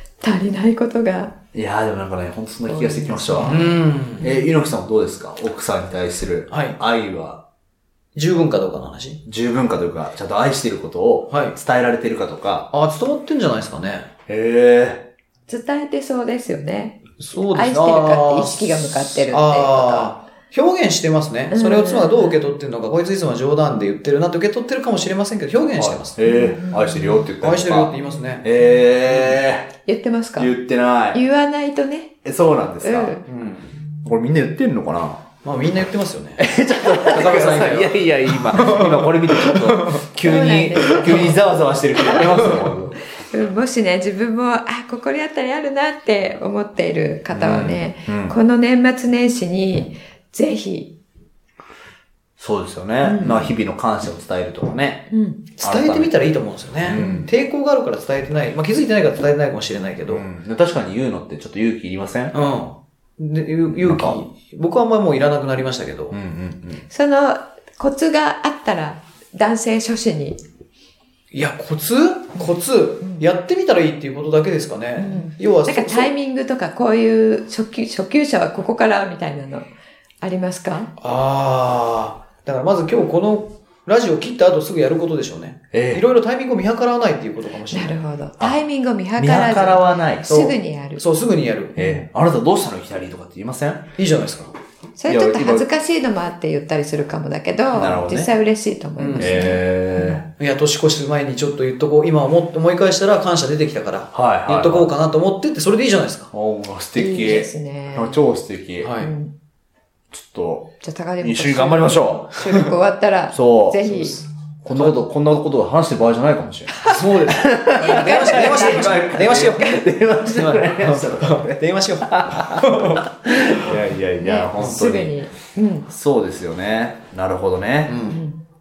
足りないことがい。いやーでもなんかね、ほんとそんな気がしてきましたわ。あ。うん。え、猪木さんはどうですか奥さんに対するはい愛は十分かどうかの話十分かというか、ちゃんと愛していることをはい伝えられているかとか。あ、伝わってんじゃないですかね。へ伝えてそうですよねそうです愛してるかって意識が向かってるっていうことあー表現してますね。うんそれを妻がどう受け取ってるのか、こいついつも冗談で言ってるなって受け取ってるかもしれませんけど、表え。現してます。へえ。愛してるよって言ったり愛してるよって言いまますね。へえ。言ってますか言ってない。言わないとねえ、そうなんですかうんうん。これみんな言ってんのかなまあみんな言ってますよね。高高部部ささんいん以外はやいや、 今、今これ見てちょっと、急そうなんにで、急にざわざわしてるけど、やめますよ本うんもしね自分もあ心当たりあるなって思っている方はね、うんうんこの年末年始にぜひ、そうですよね。まあ、日々の感謝を伝えるとかね。うん、伝えてみたらいいと思うんですよね。うん抵抗があるから伝えてない。まあ気づいてないから伝えてないかもしれないけど。ううん。んで確かに言うのってちょっと勇気いりませんでゆ勇な気。僕はあんまりもういらなくなりましたけど。うんうんそのコツがあったら男性諸子に、いや、コツコツ、やってみたらいいっていうことだけですかね。うん要はなんかそタイミングとかこういう初級初級者はここからみたいなのありますかああ。だからまず今日このラジオ切った後すぐやることでしょうね。ええいろいろタイミングを見計らわないっていうことかもしれなない。るほどタイミングを見計うん。見計らずらわない。すぐにやるそそう、すぐにやる。ええあなたどうしたのいきなりとかって言いませんいいじゃないですか。れちょっと恥ずかしいのもあって言ったりするかもだけどなるほどね実際嬉しいと思います、えいや、年越し前にちょっと言っとこう。今思っ思い返したら感謝出てきたから、はいはいはい言っとこうかなと思ってって、それでいいじゃないですか。えおお素敵。いいですねあ超素敵。はい。うんちょっと、じゃあ高木一緒に頑張りましょう。収録終わったら、 そうぜひ、そうこんなこと、こんなことを話してる場合じゃないかもしれない。そうです。電話しよう、電話しよう。電話しよ電 う。話してもらいました 電話しよう。いやいやいや、本当すぐに。に。うん。そうですよね。なるほどね。うん